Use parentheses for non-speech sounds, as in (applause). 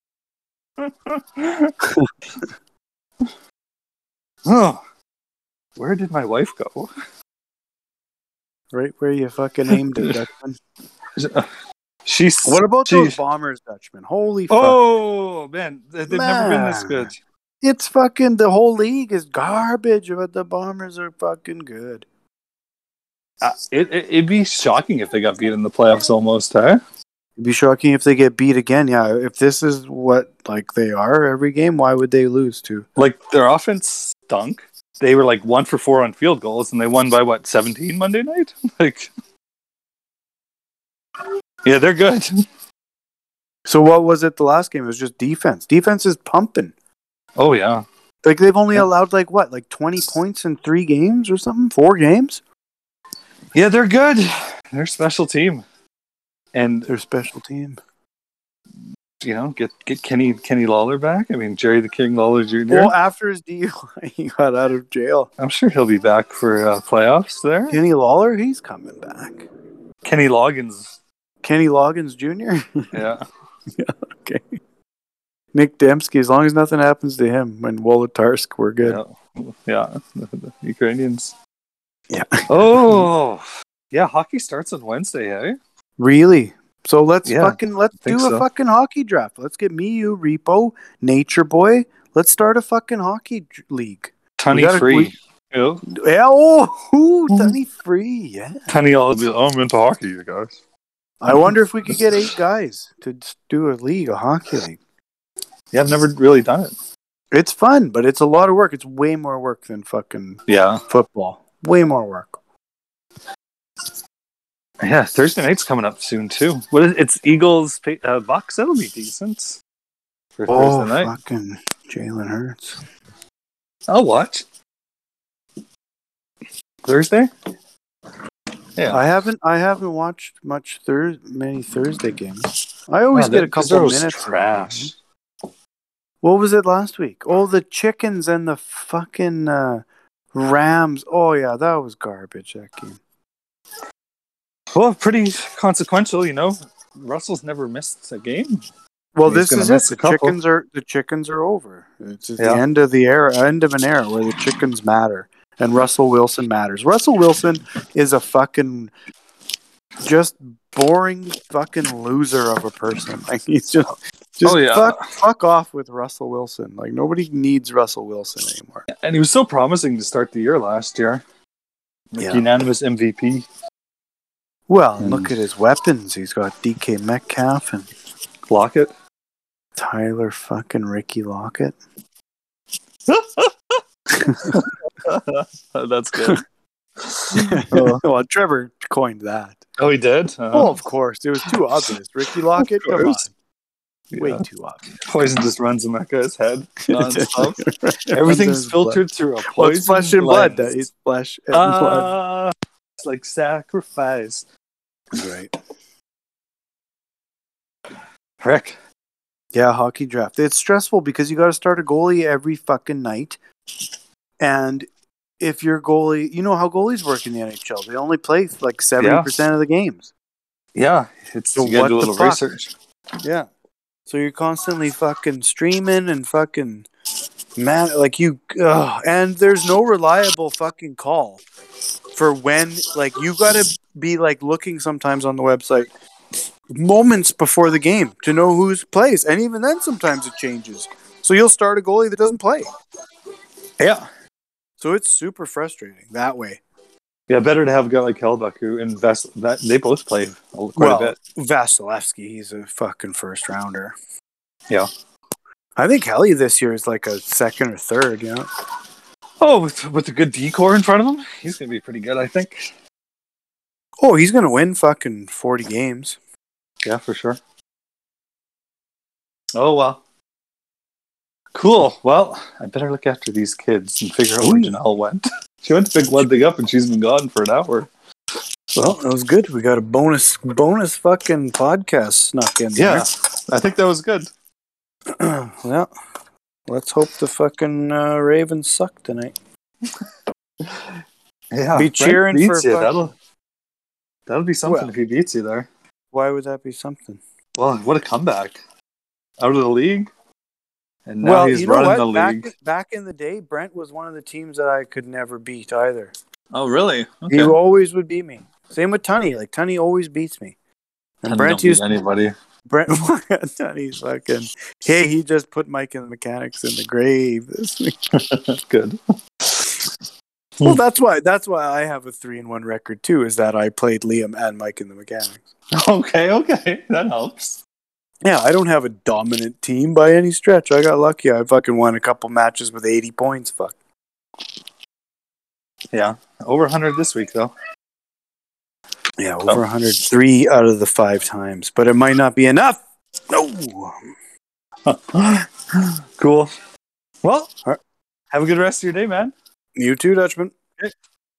oh, where did my wife go? right where you fucking aimed it, (laughs) Dutchman. She's What about Jeez. those bombers, Dutchman? Holy fuck! Oh man, they- they've never been this Man. good. It's fucking the whole league is garbage, but the bombers are fucking good. Uh, it, it, it'd be shocking if they got beat in the playoffs almost, huh? It'd be shocking if they get beat again. Yeah, if this is what like they are every game, why would they lose to? Like their offense stunk. They were like one for four on field goals, and they won by what seventeen Monday night. (laughs) Like, yeah, they're good. (laughs) So what was it the last game? It was just defense. Defense is pumping. Oh yeah, Like they've only Yeah. allowed like what, like twenty points in three games or something? Four games? yeah, they're good. They're a special team, and Their special team. you know, get get Kenny Kenny Lawler back. I mean, Jerry the King Lawler Jr. Well, after his (laughs) deal, he got out of jail. I'm sure he'll be back for uh, playoffs there. Kenny Lawler, he's coming back. Kenny Loggins. Kenny Loggins Jr. Yeah. okay. (laughs) Nick Dembski, as long as nothing happens to him and Wolodarsk, we're good. Yeah. (laughs) The Ukrainians. Yeah. Oh. Yeah, hockey starts on Wednesday, eh? Really? So let's Yeah, fucking let's do think a so. fucking hockey draft. Let's get me, you, Repo, Nature Boy. Let's start a fucking hockey j- league. Tunny We gotta- free. we- you know? Yeah, oh, ooh, dummy free. Yeah. Tunny all I'm into hockey, you guys. I wonder if we could get eight guys to s- do a league, a hockey league. Yeah, I've never really done it. It's fun, but it's a lot of work. It's way more work than fucking Yeah. football. Way more work. Yeah, Thursday night's coming up soon too. What is it's Eagles Pa- uh, Bucks? That'll be decent for Oh, Thursday night. fucking Jalen Hurts. I'll watch Thursday. Yeah. I haven't. I haven't watched much Thurs many Thursday games. I always Wow, get a that- those are couple all of minutes. Oh, Trash. What was it last week? Oh, the chickens and the fucking uh, Rams. Oh yeah, that was garbage. That game. Well, pretty consequential, you know. Russell's never missed a game. Well, He's this gonna is it. miss a The couple. chickens are the chickens are over. It's it's Yeah. the end of the era, end of an era where the chickens matter and Russell Wilson matters. Russell Wilson is a fucking just boring fucking loser of a person. (laughs) Like he's just just Oh, yeah. fuck fuck off with Russell Wilson. Like nobody needs Russell Wilson anymore. And he was so promising to start the year last year. Like, Yeah. Unanimous MVP. Well, Mm. look at his weapons. He's got DK Metcalf and (laughs) Lockett. Tyler fucking (laughs) Ricky Lockett. (laughs) That's good. oh. well, Trevor coined that. oh, he did? Uh, (laughs) Oh, of course. It was too obvious. Ricky Lockett, Of come on. course. Way yeah. (laughs) too obvious. Poison just runs in that guy's (laughs) head. nonstop. Everything's filtered through a poison Well, it's flesh and blood. That lens. is flesh and blood. Ah, it's like sacrifice. Right. Rick. Yeah, hockey draft. It's stressful because you got to start a goalie every fucking night. And if your goalie, you know how goalies work in the NHL. They only play like 70% of the games. Yeah, it's So you gotta what do a the little fuck? research. Yeah. So you're constantly fucking streaming and fucking man, like you, ugh. and there's no reliable fucking call for when, like, you gotta be like looking sometimes on the website moments before the game to know who's plays, and even then sometimes it changes. So you'll start a goalie that doesn't play. Yeah, So it's super frustrating that way. yeah. Better to have a guy like Hellebuck who invests. That they both play quite a well, bit. Vasilevsky, he's a fucking first rounder. Yeah. I think Helly this year is like a second or third, you know? Oh, with, with a good decor in front of him, he's gonna be pretty good, I think. Oh, he's gonna win fucking forty games. Yeah, for sure. Oh well. Cool. Well, I better look after these kids and figure out where Janelle went. (laughs) She went to pick one thing up, and she's been gone for an hour. Well, that was good. We got a bonus bonus fucking podcast snuck in there. I think that was good. Yeah. (clears throat) well, let's hope the fucking uh, Ravens suck tonight. Yeah, Be Frank cheering beats for you. fucking- That'll that'll be something Well. if he beats you there. Why would that be something? Well, what a comeback out of the league, and now he's running the league. Back, back in the day, Brent was one of the teams that I could never beat either. Oh, really? Okay. He always would beat me. Same with Tunney. Like Tunney always beats me. And Brent used anybody. Brent (laughs) Tunney's fucking. Hey, he just put Mike and the mechanics in the grave this week. That's (laughs) good. (laughs) Well, that's why that's why I have a three and one record too. Is that I played Liam and Mike in the Mechanics. Okay, okay, that helps. Yeah, I don't have a dominant team by any stretch. I got lucky. I fucking won a couple matches with eighty points. Fuck. Yeah, over 100 this week though. Yeah, over hundred three out of the five times, but it might not be enough. No. cool. Well, All right. have a good rest of your day, man. You too, Dutchman.